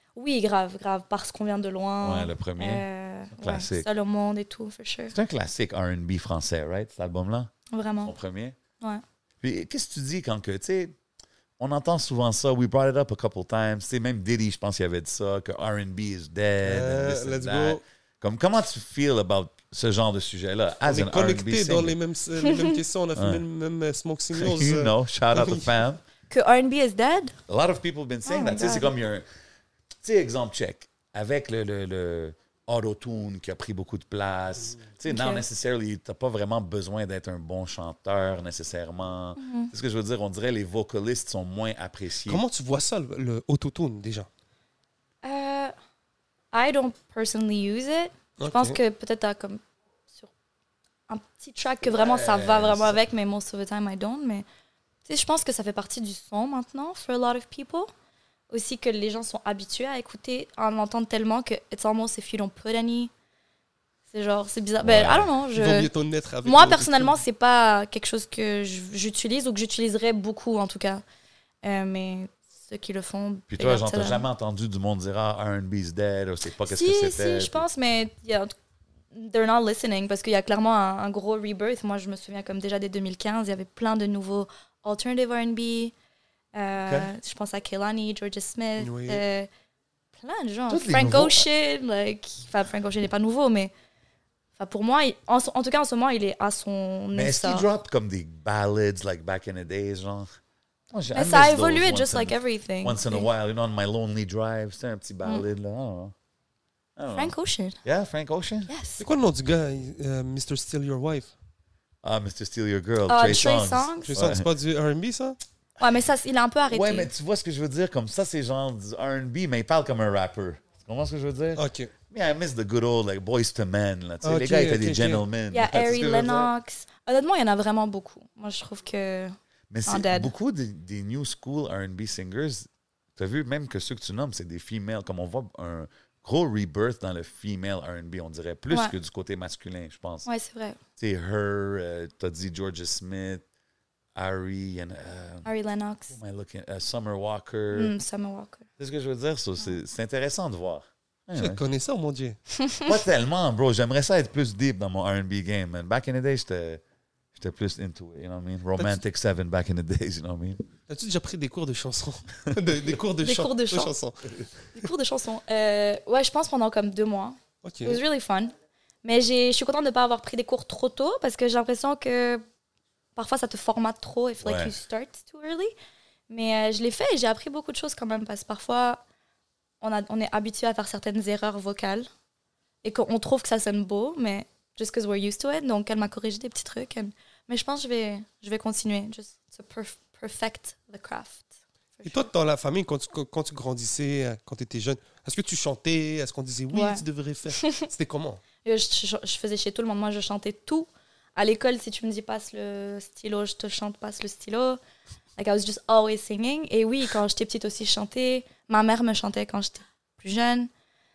Oui, grave, grave, parce qu'on vient de loin. Ouais, le premier. Euh, ouais, Classique. Seul au monde et tout, for sure. C'est un classique RB français, right? Cet album-là, son Vraiment. premier. Ouais. Puis qu'est-ce que tu dis quand que, tu sais, on entend souvent ça. We brought it up a couple times. Tu sais, même Diddy, je pense qu'il avait dit ça, que RB is dead. and Euh, this and let's that. go. Comme, comment tu feel about ce genre de sujet-là? On As an est connectés R&B dans singer. les mêmes, euh, les mêmes questions. On a fait Ouais. le même euh, Smoke Signals. You euh, know, shout out to oui. fam. Que RB is dead? A lot of people have been saying Oh that. my Tu sais, c'est God. comme il y a un. Tu sais, exemple check. Avec le, le, le auto-tune qui a pris beaucoup de place. Mm. Tu sais, non Ok. necessarily, t'as pas vraiment besoin d'être un bon chanteur nécessairement. Mm-hmm. C'est ce que je veux dire. On dirait les vocalistes sont moins appréciés. Comment tu vois ça, le, le autotune, déjà Euh, I don't personally use it. Je pense que peut-être t'as comme sur un petit track que vraiment ça va Ouais, vraiment ça- avec, mais most of the time I don't. Mais tu sais, je pense que ça fait partie du son maintenant for a lot of people. Aussi que les gens sont habitués à écouter, à l'entendre tellement que it's almost if you don't put any. C'est genre, c'est bizarre. Ben, Ouais. I don't know. Ils vont Je... bientôt naître avec Moi, l'autotune. personnellement, c'est pas quelque chose que j- j'utilise ou que j'utiliserais beaucoup en tout cas. Euh, mais ceux qui le font. Puis toi, big up j'entends to them. jamais entendu du monde dire Ah, R&B's dead, ou c'est pas qu'est-ce si, que c'était. si, je pense, mais il y a- they're not listening parce qu'il y a clairement un, un gros rebirth. Moi, je me souviens comme déjà dès 2015, il y avait plein de nouveaux alternative R&B. Euh, Je pense à Kehlani, Georgia Smith, Oui. euh, plein de gens. Toutes les Frank nouveaux- Ocean, like, enfin Frank Ocean n'est pas nouveau, mais enfin pour moi, il- en, en tout cas en ce moment, il est à son Mais est-ce essor. qu'il drop comme des ballads, like back in the days, genre Moi, j'ai- I Mais ça a miss those évolué, once just in like a- everything. Mm. Once in a while, you know, on my lonely drive, c'était un petit ballad, là. I don't know. I don't know. Frank Ocean, Yeah, Frank Ocean. yes. C'est quoi le nom du gars, euh, Mr. Steal Your Wife Ah, Mr. Steal Your Girl, Ah, Trey, Trey Songz. Songz. Je sens que c'est pas du R&B, ça Ouais, mais ça, il a un peu arrêté. Ouais, mais tu vois ce que je veux dire? Comme ça, c'est genre du R&B, mais il parle comme un rapper. Tu comprends ce que je veux dire? Ok. Mais I miss the good old, like, boys to men, là. Tu sais, Ok, les gars étaient ok, des ok. gentlemen. Il y a Tu sais ce Harry que je veux dire? Lennox. Honnêtement, il y en a vraiment beaucoup. Moi, je trouve que. Mais En c'est dead. beaucoup des, des new school R&B singers. T'as vu, même que ceux que tu nommes, c'est des females. Comme on voit un gros rebirth dans le female R&B, on dirait, plus Ouais. que du côté masculin, je pense. Ouais, c'est vrai. Tu sais, Her, euh, t'as dit Georgia Smith, Harry, and, euh, Harry Lennox, who am I looking- euh, Summer Walker. Hmm, Summer Walker. C'est ce que je veux dire, ça. C'est c'est intéressant de voir. Je Ouais, ouais. connais ça, mon Dieu. Pas tellement, bro. J'aimerais ça être plus deep dans mon R&B game, man. Back in the day, j'étais j'étais plus into it, you know what I mean? Romantic Seven back in the days, you know what I mean? As-tu déjà pris des cours de chansons Des- Des cours de Des chan- cours de chant. chansons. Des cours de chansons. Euh, ouais, je pense pendant comme deux mois. Ok. It was really fun. Mais j'ai- je suis contente de ne pas avoir pris des cours trop tôt parce que j'ai l'impression que parfois ça te formate trop if like Ouais. you start too early. Mais euh, je l'ai fait et j'ai appris beaucoup de choses quand même parce que parfois on, a, on est habitué à faire certaines erreurs vocales et qu'on trouve que ça sonne beau, mais just because we're used to it. Donc elle m'a corrigé des petits trucs. and- Mais je pense que je vais, je vais continuer. Just to perf- perfect the craft. Et toi, dans la famille, quand tu, quand tu grandissais, euh, quand tu étais jeune, est-ce que tu chantais Est-ce qu'on disait oui, Ouais. tu devrais faire C'était comment Et Je, je- je faisais chez tout le monde. Moi, je chantais tout. À l'école, si tu me dis passe le stylo, je te chante passe le stylo. Like I was just always singing. Et oui, quand j'étais petite aussi, je chantais. Ma mère me chantait quand j'étais plus jeune.